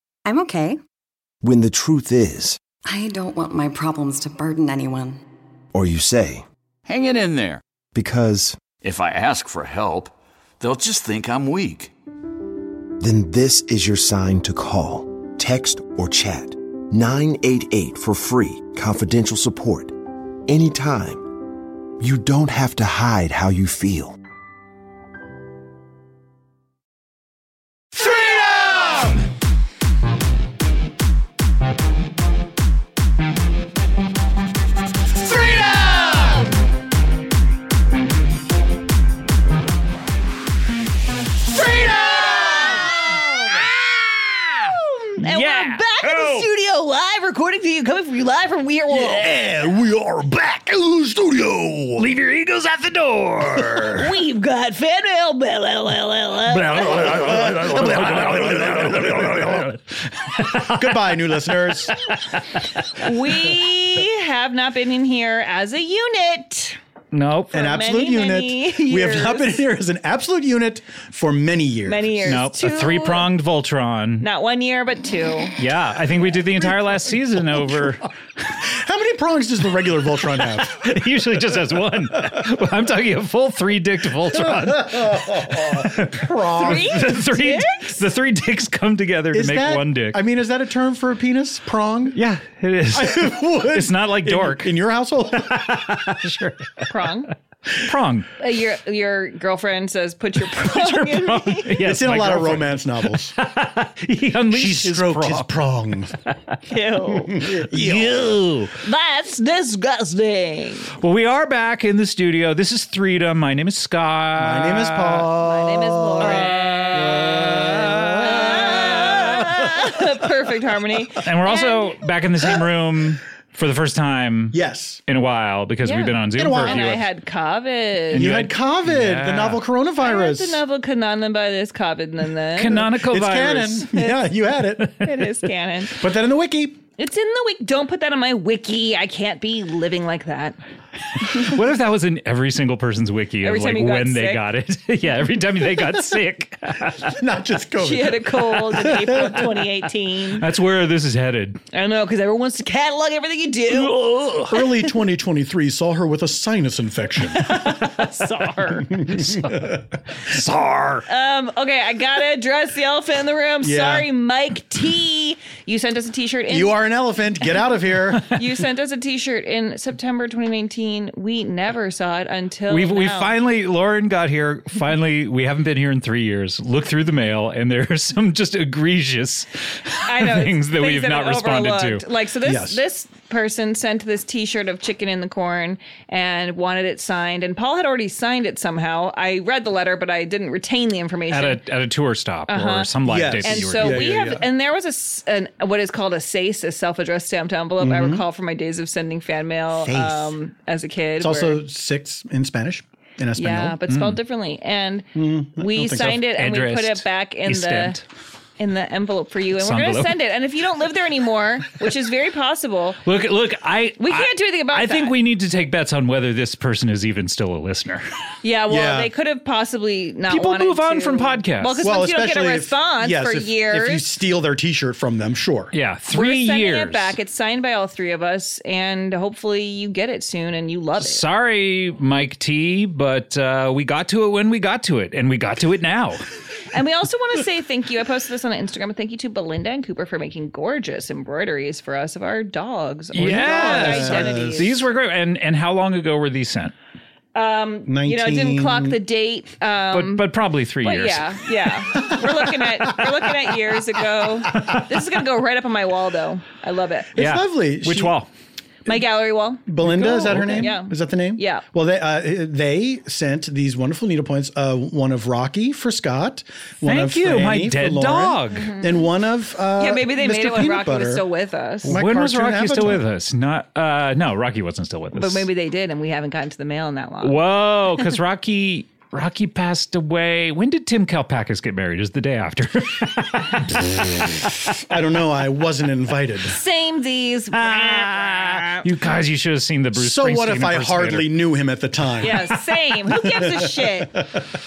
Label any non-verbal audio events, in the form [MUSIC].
I'm okay. when the truth is, I don't want my problems to burden anyone. or you say, Hang it in there. because, If I ask for help, they'll just think I'm weak. then this is your sign to call, text, or chat 988 for free, confidential support, anytime. You don't have to hide how you feel. Freedom! Freedom! Freedom! And Yeah. we're back in Oh. the studio live, recording to you, coming from you live from Weird World. And we are back in the studio. Leave your egos at the [LAUGHS] door. We've got fan mail. Blah, blah, blah, blah, blah. Goodbye, new listeners. we have not been in here as a unit. Nope. An absolute many, unit. many We have not been years. here as an absolute unit for many years. Many years. Nope. Two- A three pronged Voltron. Not one year, but two. Yeah, I think we did the entire last season over. [LAUGHS] How many prongs does the regular Voltron [LAUGHS] have? It usually just has one. But I'm talking a full three dicked Voltron. Prong. [LAUGHS] Three? [LAUGHS] The three, Dicks? the three dicks come together to Is make that- one dick. I mean, is that a term for a penis? [LAUGHS] Prong? yeah, it is. it's not like dork. In, in your [LAUGHS] household? Prong. prong. Uh, your your girlfriend says, "Put your prong in me." Yes, It's in a my lot of girlfriend. romance novels. [LAUGHS] He unleashed his prong. prong. [LAUGHS] [LAUGHS] Ew. Ew. That's disgusting. Well, we are back in the studio. This is Freedom. My name is Scott. My name is Paul. Uh, My name is Lauren. [LAUGHS] Perfect harmony. And we're also back in the same room for the first time Yes. in a while because Yeah. we've been on In a Zoom for while. a And few. I had episodes. COVID. And You you had had- COVID, the Yeah. novel It's coronavirus. the novel canon by this COVID and then [LAUGHS] canonical it's virus. canon. [LAUGHS] Yeah, you had it. it is canon. Put that in the wiki. [LAUGHS] It's in the wiki. Don't put that on my wiki. I can't be living like that. [LAUGHS] What if that was in every single person's wiki Every of time like you got when sick? they got it? [LAUGHS] yeah, every time [LAUGHS] they got sick. Not just COVID. She had a cold in April of 2018. That's where this is headed. I don't know because everyone wants to catalog everything you do. [LAUGHS] Early 2023 saw her with a sinus infection. Sorry. Sar. Um, okay, I gotta address the elephant in the room. Yeah. Sorry, Mike T. You sent us a T-shirt. In, you are an elephant. Get out of [LAUGHS] here. You sent us a T-shirt in September 2019. We never saw it until We've, we now. finally, Lauren got here. Finally, we haven't been here in three years. Look through the mail, and there are [LAUGHS] some just egregious. [LAUGHS] I know, it's things that we've not I responded to. overlooked. Like so, this Yes. this person sent this T-shirt of chicken in the corn and wanted it signed, and Paul had already signed it somehow. I read the letter, but I didn't retain the information. At a, at a tour stop or some live Yes. date that Uh-huh. and you were so at. Yeah, we yeah, have, yeah. and there was a s- an, what is called a SACE, a self-addressed stamped envelope. I recall from my days of sending fan mail Mm-hmm. Sace. um, as a kid. It's also Mm. six in Spanish, in Espanol. yeah, but spelled differently. And we Mm-hmm. think so. signed it and we put it Addressed. back in Estent. the in the envelope for you, and we're going to Envelope. send it. And if you don't live there anymore, which is [LAUGHS] very possible, Look, look, I. We I- can't do anything about I think that. we need to take bets on whether this person is even still a listener. [LAUGHS] yeah, well, Yeah. they could have possibly not. People wanted move on to- from podcasts. Well, because once you don't get a response if, yes, for if, years, If you steal their T-shirt from them, sure. yeah, 3 we're sending years. it back. It's signed by all three of us, and hopefully you get it soon and you love it. Sorry, Mike T, but uh, we got to it when we got to it, and we got to [LAUGHS] it now. And we also want to say thank you. I posted this on Instagram. Thank you to Belinda and Cooper for making gorgeous embroideries for us of our dogs. Or Yes. Dog identities. These were great. And and how long ago were these sent? you know, it didn't clock the date. Um, But but probably three but years. yeah, yeah. We're looking at we're looking at years ago. This is gonna go right up on my wall, though. I love it. Yeah. lovely. Which She- wall? My gallery wall. Belinda, is that her okay. name? Yeah. Is that the name? Yeah. Well, they uh, they sent these wonderful needle points. Uh, one of Rocky for Scott. One Thank of you, my Franny for dead Lauren, dog. And one of uh, Mm-hmm. Yeah, maybe they Mr. made it when Peanut Rocky Butter. was still with us. My when was cartoon Rocky still avatar. with us? Not uh no, Rocky wasn't still with us. But maybe they did, and we haven't gotten to the mail in that long. Whoa, because Rocky Rocky passed away. When did Tim Kalpakis get married? Is the day after. [LAUGHS] I don't know. I wasn't invited. Same these. yeah, you guys, you should have seen the [LAUGHS] Bruce. so what Springsteen if I impersonator. hardly knew him at the time? [LAUGHS] same. Who gives a shit?